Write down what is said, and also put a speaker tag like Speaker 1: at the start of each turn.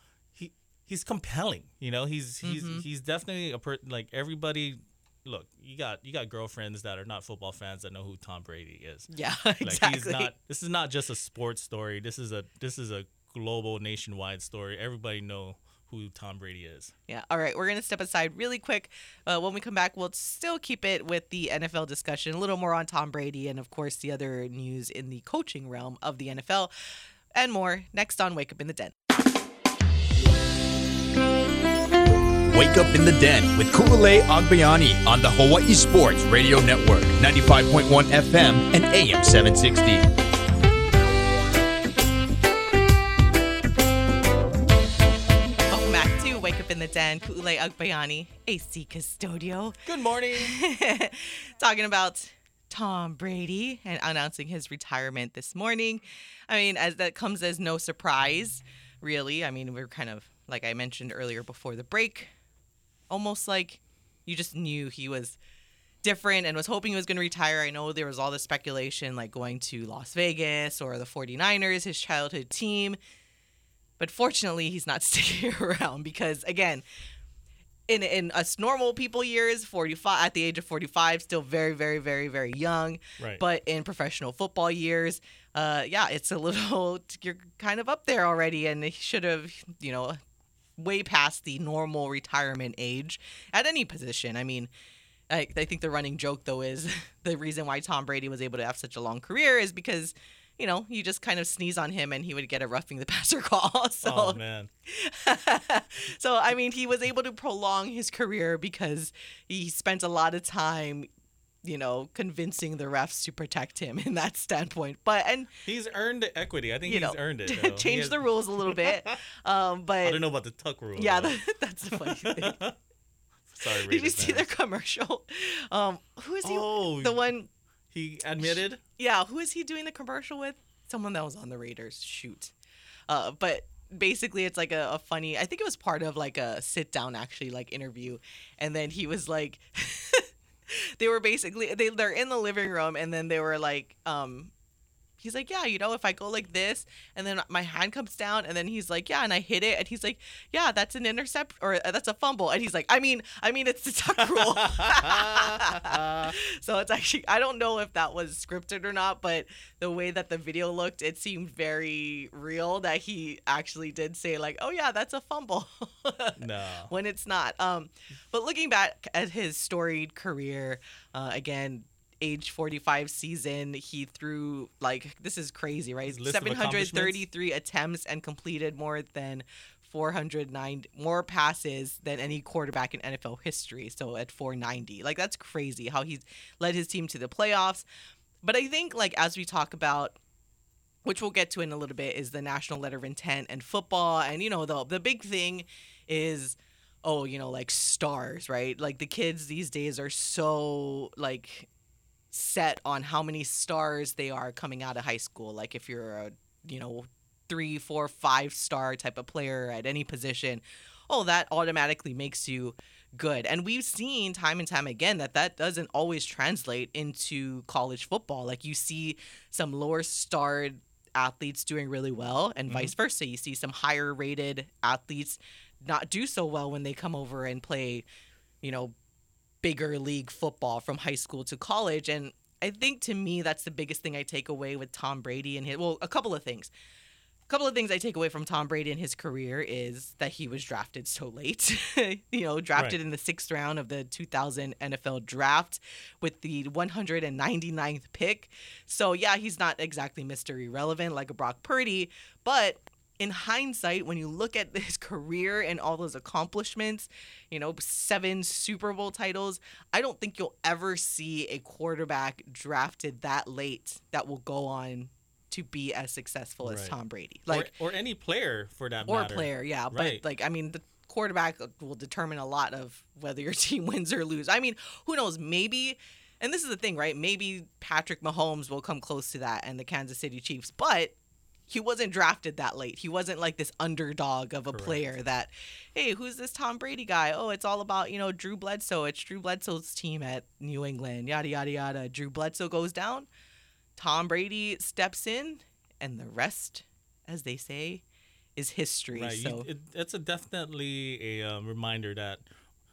Speaker 1: he's compelling. You know, he's he's he's definitely a per like everybody. Look, you got you got girlfriends that are not football fans that know who Tom Brady is.
Speaker 2: yeah
Speaker 1: Like
Speaker 2: exactly
Speaker 1: he's not. This is not just a sports story. This is a this is a global nationwide story. Everybody know who Tom Brady is.
Speaker 2: Yeah. All right. We're going to step aside really quick. Uh, when we come back, we'll still keep it with the NFL discussion, a little more on Tom Brady, and of course, the other news in the coaching realm of the NFL, and more next on Wake Up in the Den.
Speaker 3: Wake up in the den with Ku'ule Agbayani on the Hawaii Sports Radio Network, 95.1 FM and AM 760.
Speaker 2: Welcome back to Wake Up in the Den. Ku'ule Agbayani, AC Custodio.
Speaker 1: Good morning.
Speaker 2: talking about Tom Brady and announcing his retirement this morning. I mean, as that comes as no surprise, really. I mean, we are kind of like I mentioned earlier before the break, almost like you just knew he was different and was hoping he was going to retire. I know there was all this speculation like going to Las Vegas or the 49ers, his childhood team. But fortunately, he's not sticking around because again, in in us normal people years, 45 at the age of 45, still very very very very young.
Speaker 1: Right.
Speaker 2: But in professional football years, uh yeah, it's a little you're kind of up there already and he should have, you know, way past the normal retirement age at any position. I mean, I, I think the running joke though is the reason why Tom Brady was able to have such a long career is because you know, you just kind of sneeze on him and he would get a roughing the passer call. So
Speaker 1: oh man.
Speaker 2: so I mean, he was able to prolong his career because he spent a lot of time, you know, convincing the refs to protect him in that standpoint. But and
Speaker 1: He's earned equity. I think he's
Speaker 2: know,
Speaker 1: earned it.
Speaker 2: change
Speaker 1: has-
Speaker 2: the rules a little bit. Um, but I
Speaker 1: don't know about the tuck rule.
Speaker 2: yeah, that, that's the funny thing.
Speaker 1: Sorry,
Speaker 2: Did you
Speaker 1: Raiders
Speaker 2: see their commercial? Um, who is he?
Speaker 1: Oh,
Speaker 2: the one.
Speaker 1: he admitted.
Speaker 2: Yeah, who is he doing the commercial with? Someone that was on the Raiders. Shoot. Uh, but basically, it's like a, a funny. I think it was part of like a sit down actually like interview, and then he was like, they were basically they they're in the living room, and then they were like, um. He's like, yeah, you know, if I go like this, and then my hand comes down, and then he's like, yeah, and I hit it, and he's like, yeah, that's an intercept or uh, that's a fumble, and he's like, I mean, I mean, it's the tuck rule. so it's actually I don't know if that was scripted or not, but the way that the video looked, it seemed very real that he actually did say like, "Oh yeah, that's a fumble."
Speaker 1: No.
Speaker 2: when it's not. Um, but looking back at his storied career, uh, again, age 45 season, he threw like this is crazy, right?
Speaker 1: List
Speaker 2: 733 attempts and completed more than 409 more passes than any quarterback in NFL history. So at 490. Like that's crazy how he's led his team to the playoffs. But I think like as we talk about which we'll get to in a little bit is the national letter of intent and football and you know the the big thing is oh you know like stars right like the kids these days are so like set on how many stars they are coming out of high school. Like if you're a you know three four five star type of player at any position oh that automatically makes you good. And we've seen time and time again that that doesn't always translate into college football. Like you see some lower starred athletes doing really well and mm-hmm. vice versa. You see some higher rated athletes not do so well when they come over and play you know bigger league football from high school to college and i think to me that's the biggest thing i take away with tom brady and his well a couple of things a couple of things I take away from Tom Brady in his career is that he was drafted so late. you know, drafted
Speaker 1: Right.
Speaker 2: in the sixth round of the 2000 NFL draft with the 199th pick. So, yeah, he's not exactly Mr. Irrelevant like a Brock Purdy, but in hindsight, when you look at his career and all those accomplishments, you know, seven Super Bowl titles, I don't think you'll ever see a quarterback drafted that late that will go on to be as successful as Tom Brady. Like
Speaker 1: or, or any player for that
Speaker 2: or
Speaker 1: matter.
Speaker 2: Or player, yeah.
Speaker 1: Right.
Speaker 2: But like, I mean, the quarterback will determine a lot of whether your team wins or lose. I mean, who knows? Maybe, and this is the thing, right? Maybe Patrick Mahomes will come close to that and the Kansas City Chiefs, but he wasn't drafted that late. He wasn't like this underdog of a
Speaker 1: Correct.
Speaker 2: player that, hey, who's this Tom Brady guy? Oh, it's all about, you know, Drew Bledsoe. It's Drew Bledsoe's team at New England, yada, yada, yada. Drew Bledsoe goes down. Tom Brady steps in, and the rest, as they say, is history.
Speaker 1: Right.
Speaker 2: So
Speaker 1: You, it, it's a definitely a um, reminder that